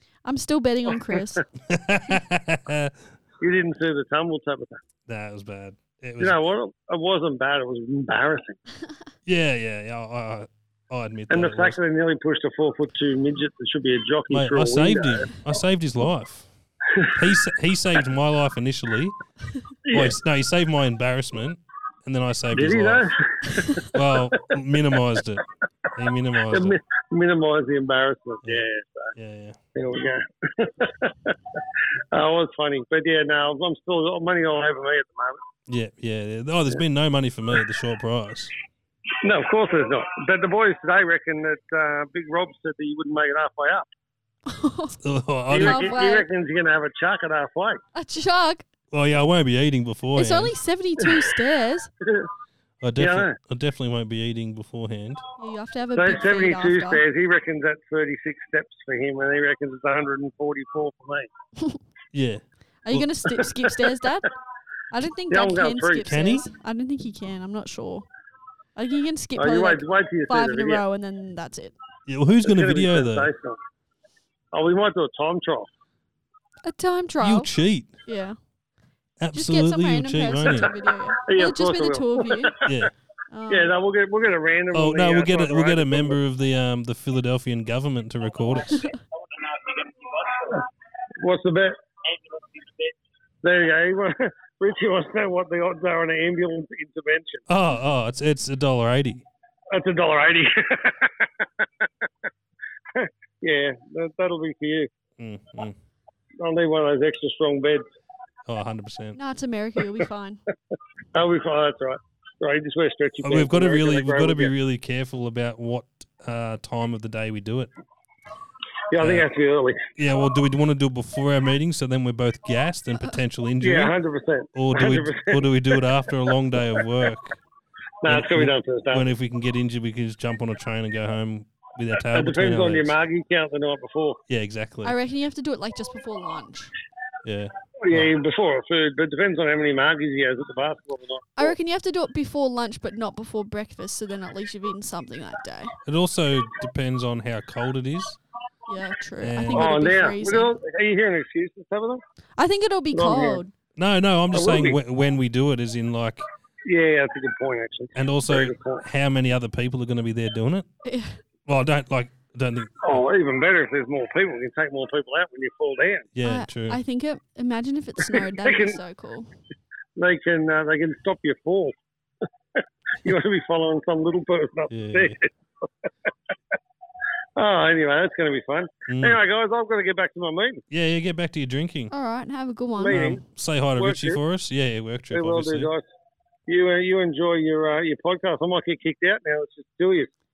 I'm still betting on Chris. nah, You didn't see the tumble tap. it was bad. It You was, know what? It wasn't bad. It was embarrassing. yeah, yeah, yeah. I, I, I admit And that. the it was. fact that he nearly pushed a four foot two midget that should be a jockey Mate, through I a saved window. him. I saved his life. He sa- he saved my life initially. Yeah. Well, he- no, he saved my embarrassment, and then I saved Did his he life. though? Well, minimised it. He minimised Mi- it. minimise the embarrassment. Yeah, Yeah. so Yeah, yeah. there we go. oh, it was funny, but yeah, no, I'm still money all over me at the moment. Yeah, yeah. yeah. Oh, there's been no money for me at the short price. No, of course there's not. But the boys today reckon that uh, Big Rob said that he wouldn't make it halfway up. Oh, I He, didn't- reckon, he Halfway. reckons he's going to have a chuck at halfway. a shark. oh, yeah, I won't be eating beforehand. It's only 72 stairs. I definitely, know. I definitely won't be eating beforehand. You have to have a So big feed 72 after. says he reckons that's 36 steps for him, and he reckons it's 144 for me. Yeah, Are you going to st- skip stairs, Dad? I don't think Yeah, I'm Dad going can through. skip Can he? stairs. I don't think he can. I'm not sure. I think he can skip oh, probably you wait, like wait till you see five the in a video. row and then that's it. yeah. Well, who's It's going to gonna be video though? sensational. Oh, we might do a time trial. A time You'll trial. cheat. yeah. Just get some Absolutely, you'll random cheat, person won't to video. Yeah, you. Will of it just course be I the will. two of you? you? Yeah. Um, Yeah, no, we'll get we'll get a random. Oh on the, no, uh, we'll get Soccer a, we'll get a Oasis. member of the um the Philadelphian government to Oh, record us. What's the bet? There you go. Richie wants to know what the odds are on an ambulance intervention. Oh, oh, it's it's a dollar eighty. That's a dollar eighty. Yeah, that, that'll be for you. Mm, mm. I'll need one of those extra strong beds. Oh, 100 percent. No, it's America. You'll be fine. Oh, we oh, that's right. Right, you just wear stretchy pants. Oh, We've got to American, really they we've grow got to with be you. really careful about what uh, time of the day we do it. Yeah, I think it has to be early. Yeah, well, do we want to do it before our meeting so then we're both gassed and potential injury, Yeah, hundred percent. or do we 100%. or do we do it after a long day of work? No, When- it's gonna be done for the start. When if we can get injured, we can just jump on a train and go home with our tail It between depends our on your legs. margie count the night before. Yeah, exactly. I reckon you have to do it like just before lunch. Yeah, Yeah, before food, but it depends on how many margies he has at the basketball or not. I reckon you have to do it before lunch, but not before breakfast. So then at least you've eaten something that day. it also depends on how cold it is. Yeah, true. Yeah. I think Oh, it'll be now freezing. Look at all- are you hearing excuses, Tabitha? I think it'll be Not here. cold. No, no, I'm just It will saying be. wh- when we do it is in like, Yeah, that's a good point actually. and also Very good point. how many other people are going to be there doing it. Yeah. Well, I don't like, I don't think. Oh, even better if there's more people. You can take more people out when you fall down. Yeah, I, true. Uh, I think it. Imagine if it snowed. That'd be Second. so cool. They can uh, they can stop your fall. you want to be following some little person upstairs. oh, anyway, that's going to be fun. Mm. Anyway, guys, I've got to get back to my meeting. Yeah, yeah. Get back to your drinking. All right, have a good one. Me. Um, say hi to Work Richie trip. for us. Yeah, yeah, work trip. It will do, obviously. guys. You uh, you enjoy your uh, your podcast. I might get kicked out now. Let's just do it.